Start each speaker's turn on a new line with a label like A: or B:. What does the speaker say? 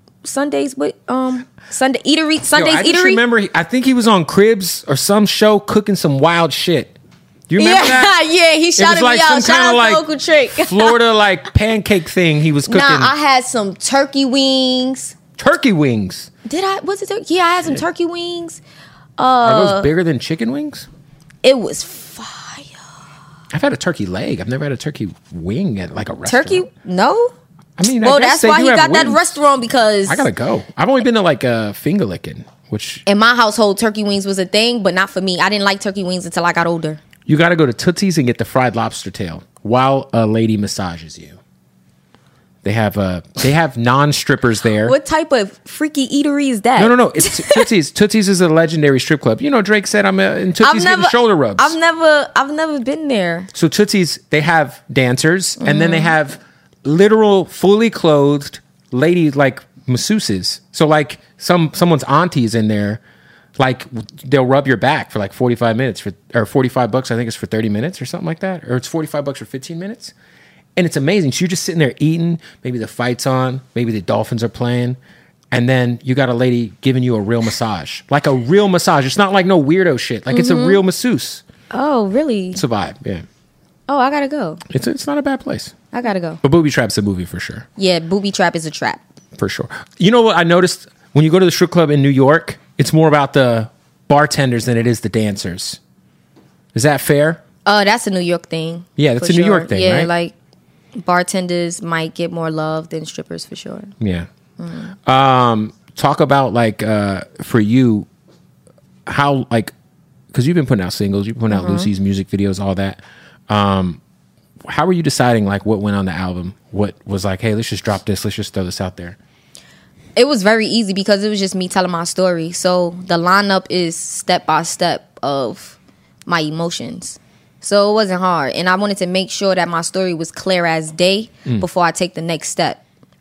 A: Sundays with um Sunday Eatery.
B: Yo,
A: Sundays
B: I just
A: Eatery.
B: remember. he- I think he was on Cribs or some show cooking some wild shit. Do you
A: yeah,
B: remember that?
A: yeah. He
B: It was
A: shouted
B: like
A: me
B: some
A: out. Shout
B: kinda
A: out
B: like
A: to Uncle Trick.
B: Florida like pancake thing he was cooking.
A: Nah, I had some turkey wings.
B: Turkey wings.
A: Did I? Was it turkey? Yeah, I had some turkey wings.
B: Are
A: Uh,
B: those bigger than chicken wings?
A: It was fire.
B: I've had a turkey leg. I've never had a turkey wing at like a restaurant.
A: Turkey? No.
B: I mean, I
A: Well,
B: guess
A: that's
B: they
A: why
B: do
A: he
B: have
A: got that
B: wings.
A: restaurant because
B: I gotta go. I've only been to like uh, finger licking, which
A: in my household, turkey wings was a thing, but not for me. I didn't like turkey wings until I got older.
B: you gotta go to Tootsie's and get the fried lobster tail while a lady massages you. They have uh, they have non strippers there.
A: What type of freaky eatery is that?
B: No, no, no. It's Tootsie's. Tootsie's is a legendary strip club. You know, Drake said I'm uh, in Tootsie's getting shoulder rubs.
A: I've never, I've never been there.
B: so Tootsie's, they have dancers, and then they have literal, fully clothed lady like masseuses. So like some someone's auntie's in there. Like they'll rub your back for like forty five minutes for or forty five bucks. I think it's for thirty minutes or something like that, or it's forty five bucks for fifteen minutes. And it's amazing. So you're just sitting there eating. Maybe the fight's on. Maybe the dolphins are playing. And then you got a lady giving you a real massage, like a real massage. It's not like no weirdo shit. Like it's a real masseuse.
A: Oh, really?
B: It's a vibe. Yeah.
A: Oh, I gotta go.
B: It's it's not a bad place.
A: I gotta go.
B: But Booby Trap's a movie for sure.
A: Yeah, booby trap is a trap.
B: for sure. You know what I noticed when you go to the strip club in New York, it's more about the bartenders than it is the dancers. Is that fair?
A: Oh, that's a New York thing.
B: Yeah, that's
A: for
B: a New York thing,
A: Yeah,
B: right?
A: like bartenders might get more love than strippers for sure.
B: Yeah. Um, talk about like uh, for you, how like because you've been putting out singles, you've been putting out Lucy's music videos, all that. Um, how were you deciding like what went on the album? What was like, hey, let's just drop this, let's just throw this out there.
A: It was very easy because it was just me telling my story. So the lineup is step by step of my emotions. So it wasn't hard. And I wanted to make sure that my story was clear as day before I take the next step.